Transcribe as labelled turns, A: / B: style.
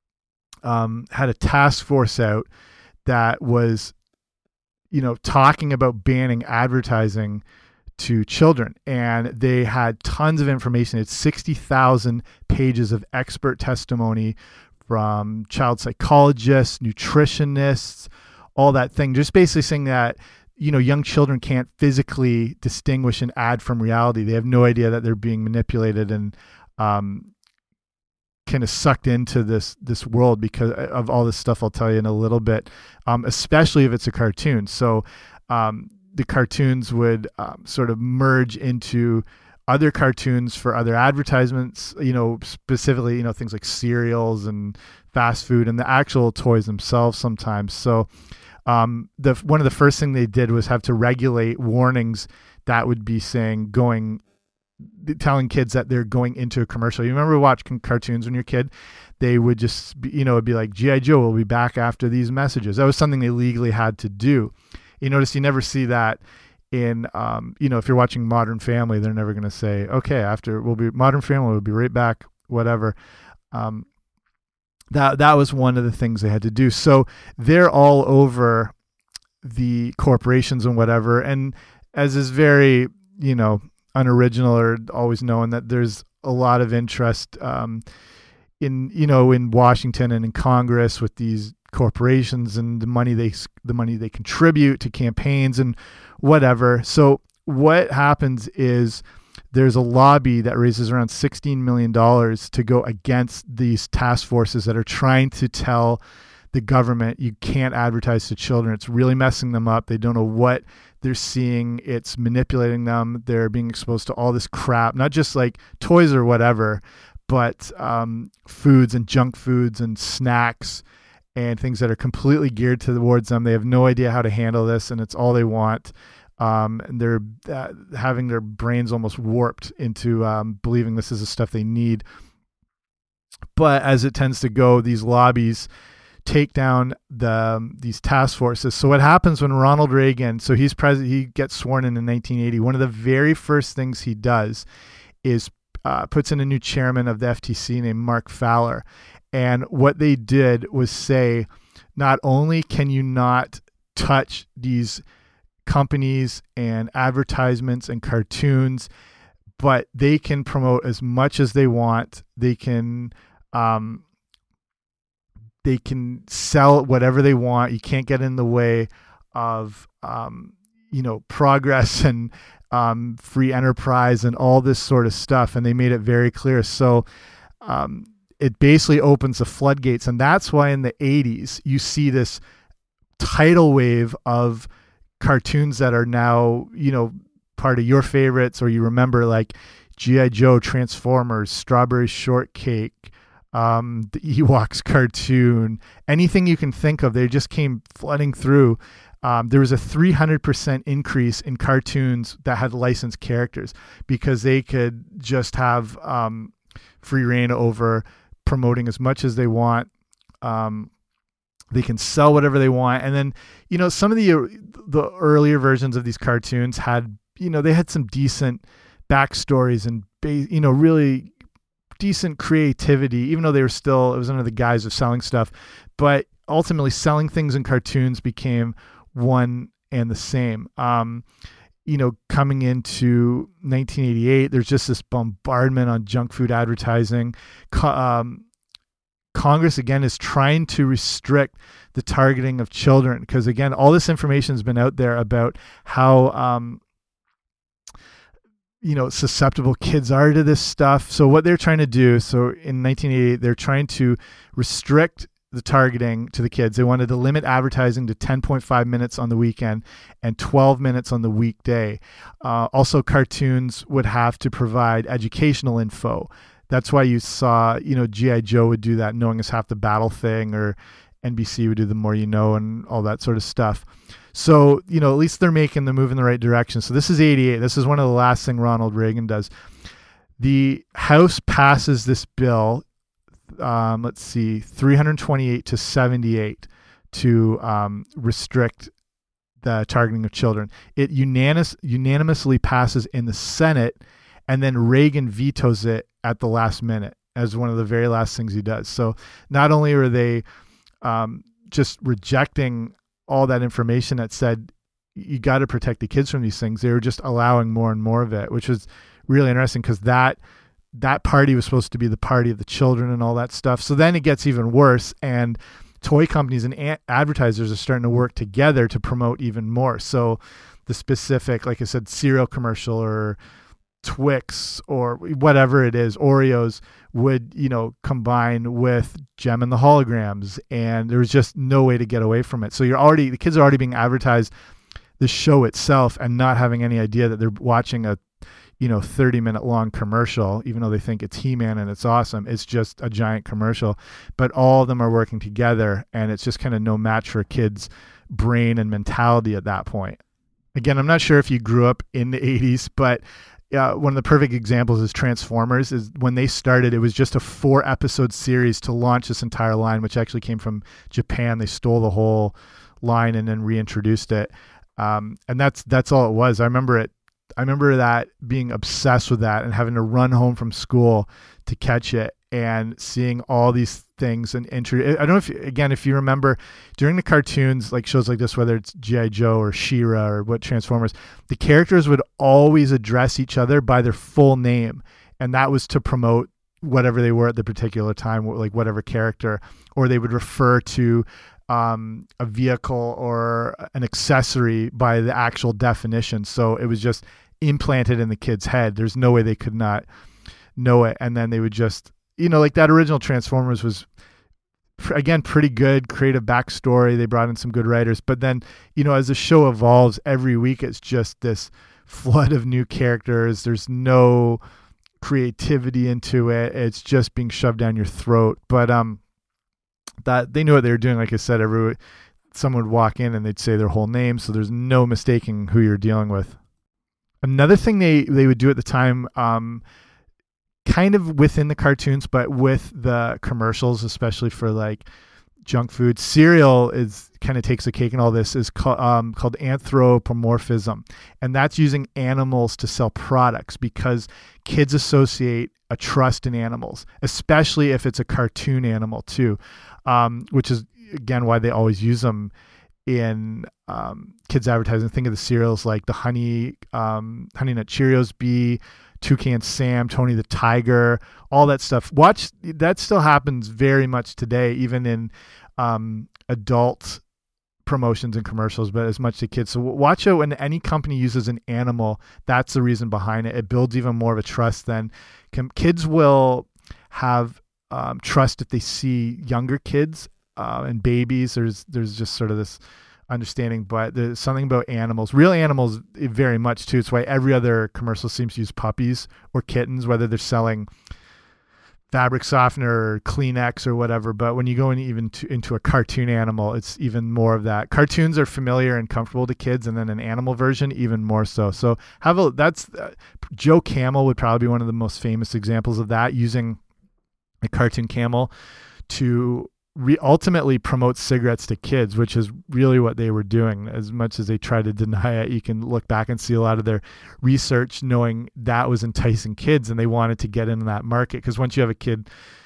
A: um, had a task force out that was, you know, talking about banning advertising to children. And they had tons of information. It's 60,000 pages of expert testimony from child psychologists, nutritionists, all that thing. Just basically saying that, you know, young children can't physically distinguish an ad from reality. They have no idea that they're being manipulated and um, kind of sucked into this this world because of all this stuff I'll tell you in a little bit, um, especially if it's a cartoon. So um, the cartoons would um, sort of merge into other cartoons for other advertisements. You know, specifically, you know things like cereals and fast food and the actual toys themselves sometimes. So um, the one of the first thing they did was have to regulate warnings that would be saying going telling kids that they're going into a commercial. You remember watching cartoons when you're a kid? They would just, be, you know, it'd be like GI Joe will be back after these messages. That was something they legally had to do. You notice you never see that in, um, you know, if you're watching Modern Family, they're never going to say, okay, after we'll be Modern Family, we'll be right back, whatever. Um, that that was one of the things they had to do. So they're all over the corporations and whatever, and as is very, you know, unoriginal or always known that there's a lot of interest um, in you know in Washington and in Congress with these corporations and the money they the money they contribute to campaigns and whatever. So what happens is there's a lobby that raises around 16 million dollars to go against these task forces that are trying to tell the government you can't advertise to children. It's really messing them up. They don't know what they're seeing. It's manipulating them. They're being exposed to all this crap, not just like toys or whatever, but um, foods and junk foods and snacks and things that are completely geared towards them. They have no idea how to handle this, and it's all they want. Um, and they're uh, having their brains almost warped into um, believing this is the stuff they need. But as it tends to go, these lobbies take down the um, these task forces. So what happens when Ronald Reagan, so he's president, he gets sworn in in 1980. One of the very first things he does is uh, puts in a new chairman of the FTC named Mark Fowler, and what they did was say, not only can you not touch these companies and advertisements and cartoons, but they can promote as much as they want. They can um, they can sell whatever they want. You can't get in the way of um, you know progress and um, free enterprise and all this sort of stuff. And they made it very clear. So um, it basically opens the floodgates, and that's why in the '80s you see this tidal wave of cartoons that are now you know part of your favorites, or you remember like GI Joe, Transformers, Strawberry Shortcake um, the Ewoks cartoon, anything you can think of, they just came flooding through. Um, there was a 300% increase in cartoons that had licensed characters because they could just have um, free reign over promoting as much as they want. Um, they can sell whatever they want, and then you know some of the the earlier versions of these cartoons had you know they had some decent backstories and you know really decent creativity, even though they were still, it was under the guise of selling stuff. But ultimately, selling things in cartoons became one and the same. Um, you know, coming into 1988, there's just this bombardment on junk food advertising. Um, Congress again is trying to restrict the targeting of children because again, all this information has been out there about how um, you know susceptible kids are to this stuff. So what they're trying to do so in 1988 they're trying to restrict the targeting to the kids. They wanted to limit advertising to 10.5 minutes on the weekend and 12 minutes on the weekday. Uh, also cartoons would have to provide educational info. That's why you saw you know gi joe would do that knowing is half the battle thing or nbc would do the more you know and all that sort of stuff so, you know, at least they're making the move in the right direction. So this is 88. This is one of the last thing Ronald Reagan does. The House passes this bill, um, let's see, 328 to 78 to um, restrict the targeting of children. It unanimous, unanimously passes in the Senate, and then Reagan vetoes it at the last minute as one of the very last things he does. So not only are they um, just rejecting all that information that said you got to protect the kids from these things. They were just allowing more and more of it, which was really interesting because that that party was supposed to be the party of the children and all that stuff. So then it gets even worse, and toy companies and advertisers are starting to work together to promote even more. So the specific, like I said, cereal commercial or Twix or whatever it is, Oreos would, you know, combine with Jem and the holograms. And there was just no way to get away from it. So you're already, the kids are already being advertised the show itself and not having any idea that they're watching a, you know, 30 minute long commercial, even though they think it's He Man and it's awesome. It's just a giant commercial. But all of them are working together and it's just kind of no match for kid's brain and mentality at that point. Again, I'm not sure if you grew up in the 80s, but uh, one of the perfect examples is Transformers. Is when they started, it was just a four episode series to launch this entire line, which actually came from Japan. They stole the whole line and then reintroduced it, um, and that's that's all it was. I remember it. I remember that being obsessed with that and having to run home from school to catch it and seeing all these things and entry. I don't know if again if you remember during the cartoons like shows like this, whether it's GI Joe or She-Ra or what Transformers, the characters would always address each other by their full name, and that was to promote whatever they were at the particular time, like whatever character, or they would refer to um, a vehicle or an accessory by the actual definition. So it was just implanted in the kid's head. There's no way they could not know it, and then they would just you know, like that original Transformers was again pretty good creative backstory. They brought in some good writers but then you know as the show evolves every week it's just this flood of new characters. There's no creativity into it. It's just being shoved down your throat. But um that they knew what they were doing. Like i said every someone would walk in and they'd say their whole name so there's no mistaking who you're dealing with. Another thing they they would do at the time um kind of within the cartoons, but with the commercials, especially for like junk food. Cereal is kind of takes a cake and all this is called, um, called anthropomorphism, and that's using animals to sell products because kids associate a trust in animals, especially if it's a cartoon animal too, um, which is again why they always use them in um, kids advertising. Think of the cereals like the honey um, honey nut Cheerios Bee Toucan Sam, Tony the Tiger, all that stuff. Watch that still happens very much today, even in um, adult promotions and commercials, but as much to kids. So watch out when any company uses an animal. That's the reason behind it. It builds even more of a trust. Then kids will have um, trust if they see younger kids uh, and babies. There's there's just sort of this understanding, but there's something about animals, real animals, eh, very much too. It's why every other commercial seems to use puppies or kittens, whether they're selling fabric softener or Kleenex or whatever. But when you go in even to, into a cartoon animal, it's even more of that. Cartoons are familiar and comfortable to kids, and then an animal version even more so. So have a that's uh, Joe Camel would probably be one of the most famous examples of that using a cartoon camel to ultimately promotes cigarettes to kids, which is really what they were doing. As much as they try to deny it, you can look back and see a lot of their research knowing that was enticing kids and they wanted to get into that market. Because once you have a kid